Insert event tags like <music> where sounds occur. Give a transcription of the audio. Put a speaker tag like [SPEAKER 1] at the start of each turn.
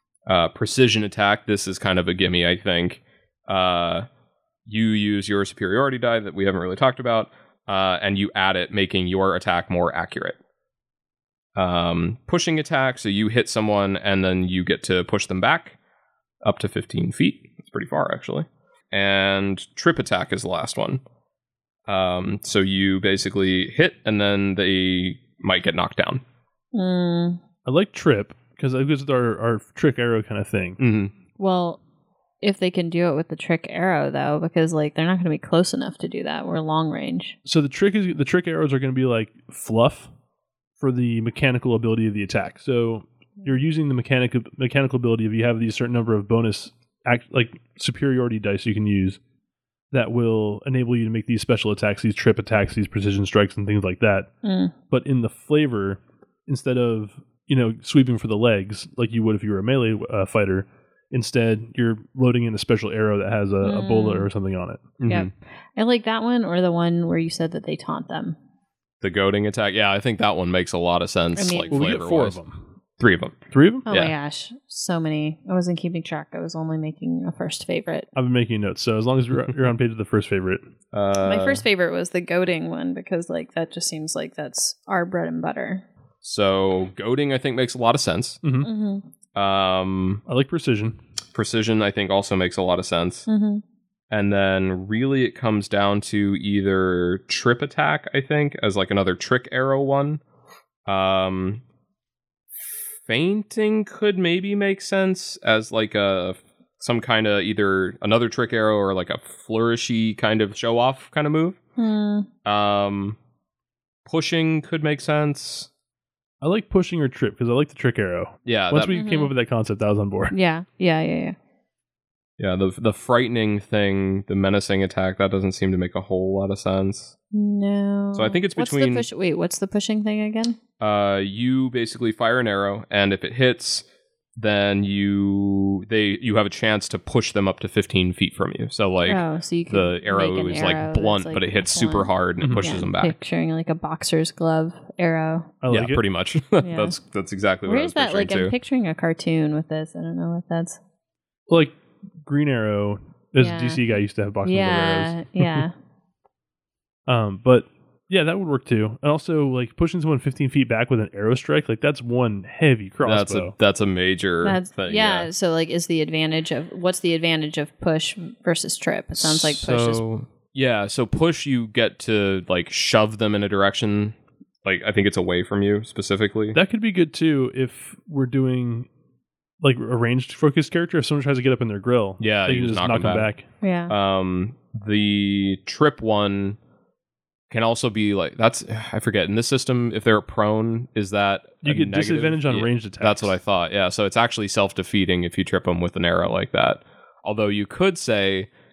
[SPEAKER 1] uh, precision attack. This is kind of a gimme, I think. Uh, you use your superiority die that we haven't really talked about, uh, and you add it, making your attack more accurate. Um, pushing attack. So you hit someone, and then you get to push them back up to 15 feet. It's pretty far, actually. And trip attack is the last one. Um, so you basically hit, and then they might get knocked down.
[SPEAKER 2] Mm,
[SPEAKER 3] I like trip because I guess it's our our trick arrow kind of thing.
[SPEAKER 1] Mm-hmm.
[SPEAKER 2] Well, if they can do it with the trick arrow though, because like they're not going to be close enough to do that. We're long range.
[SPEAKER 3] So the trick is the trick arrows are going to be like fluff for the mechanical ability of the attack. So you're using the mechanic mechanical ability if you have these certain number of bonus act like superiority dice you can use that will enable you to make these special attacks, these trip attacks, these precision strikes and things like that.
[SPEAKER 2] Mm.
[SPEAKER 3] But in the flavor, instead of you know sweeping for the legs like you would if you were a melee uh, fighter, instead you're loading in a special arrow that has a, a bola
[SPEAKER 2] Mm.
[SPEAKER 3] or something on it.
[SPEAKER 2] Yep. I like that one or the one where you said that they taunt them.
[SPEAKER 1] The goading attack. Yeah, I think that one makes a lot of sense.
[SPEAKER 2] I mean-
[SPEAKER 1] like
[SPEAKER 3] Well, we
[SPEAKER 1] flavor
[SPEAKER 3] get four
[SPEAKER 1] wise.
[SPEAKER 3] of them.
[SPEAKER 1] Three of them.
[SPEAKER 3] Three of them.
[SPEAKER 2] Oh my
[SPEAKER 1] Yeah.
[SPEAKER 2] gosh, so many. I wasn't keeping track. I was only making a first favorite.
[SPEAKER 3] I've been making notes, so as long as you're you're on page of the first favorite,
[SPEAKER 1] Uh,
[SPEAKER 2] My first favorite was the goading one because like that just seems like that's our bread and butter.
[SPEAKER 1] So goading, I think, makes a lot of sense.
[SPEAKER 2] Mm-hmm.
[SPEAKER 1] Um,
[SPEAKER 3] I like precision.
[SPEAKER 1] precision, I think, also makes a lot of sense.
[SPEAKER 2] Mm-hmm.
[SPEAKER 1] And then really, it comes down to either trip attack, I think, as like another trick arrow one. Um, fainting could maybe make sense as like a some kind of either another trick arrow or like a flourishy kind of show off kind of move.
[SPEAKER 2] Hmm.
[SPEAKER 1] Um, pushing could make sense.
[SPEAKER 3] I like pushing or trip because I like the trick arrow.
[SPEAKER 1] Yeah,
[SPEAKER 3] Once
[SPEAKER 1] Uh, that-
[SPEAKER 3] we came
[SPEAKER 2] Mhm.
[SPEAKER 3] up with that concept, I was on board.
[SPEAKER 2] Yeah, yeah, yeah, yeah.
[SPEAKER 1] yeah. The the frightening thing, the menacing attack, that doesn't seem to make a whole lot of sense.
[SPEAKER 2] No.
[SPEAKER 1] So I think it's
[SPEAKER 2] What's
[SPEAKER 1] between-
[SPEAKER 2] The push- wait, what's the pushing thing again?
[SPEAKER 1] Uh, you basically fire an arrow, and if it hits, then you they you have a chance to push them up to fifteen feet from you. So like
[SPEAKER 2] oh, so you can
[SPEAKER 1] the
[SPEAKER 2] make
[SPEAKER 1] arrow
[SPEAKER 2] an
[SPEAKER 1] is
[SPEAKER 2] arrow
[SPEAKER 1] like blunt,
[SPEAKER 2] that's,
[SPEAKER 1] but it
[SPEAKER 2] like,
[SPEAKER 1] hits super
[SPEAKER 2] blunt.
[SPEAKER 1] hard and
[SPEAKER 3] Mhm.
[SPEAKER 1] it pushes
[SPEAKER 2] Yeah, <laughs>
[SPEAKER 1] them back.
[SPEAKER 2] Picturing like a boxer's glove arrow.
[SPEAKER 3] I like
[SPEAKER 1] yeah,
[SPEAKER 3] it.
[SPEAKER 1] pretty much. <laughs> That's that's exactly what I
[SPEAKER 2] Where's
[SPEAKER 1] was
[SPEAKER 2] that? Like
[SPEAKER 1] picturing too.
[SPEAKER 2] I'm picturing a cartoon with this. I don't know what that's.
[SPEAKER 3] like Green Arrow. As
[SPEAKER 2] Yeah.
[SPEAKER 3] a DC guy, used to have boxing arrows.
[SPEAKER 2] yeah,
[SPEAKER 1] <laughs>
[SPEAKER 2] yeah.
[SPEAKER 3] Um, but yeah, that would work too. And also, like pushing someone 15 feet back with an arrow strike, like that's one heavy crossbow.
[SPEAKER 1] that's a that's a major
[SPEAKER 2] That's
[SPEAKER 1] thing.
[SPEAKER 2] yeah, So like, is the advantage of what's the advantage of push versus trip? It sounds like push is
[SPEAKER 1] So- yeah so push you get to like shove them in a direction like i think it's away from you specifically
[SPEAKER 3] that could be good too if we're doing like a ranged focused character. If someone tries to get up in their grill,
[SPEAKER 1] Yeah,
[SPEAKER 3] they
[SPEAKER 1] you
[SPEAKER 3] can
[SPEAKER 1] just
[SPEAKER 3] just knock,
[SPEAKER 1] knock them
[SPEAKER 3] them back.
[SPEAKER 2] yeah.
[SPEAKER 1] um the trip one can also be like that's i forget in this system if they're prone is that
[SPEAKER 3] You
[SPEAKER 1] a
[SPEAKER 3] get
[SPEAKER 1] negative?
[SPEAKER 3] disadvantage on
[SPEAKER 1] Yeah,
[SPEAKER 3] ranged attacks.
[SPEAKER 1] that's what i thought yeah so it's actually self-defeating if you trip them with an arrow like that although you could say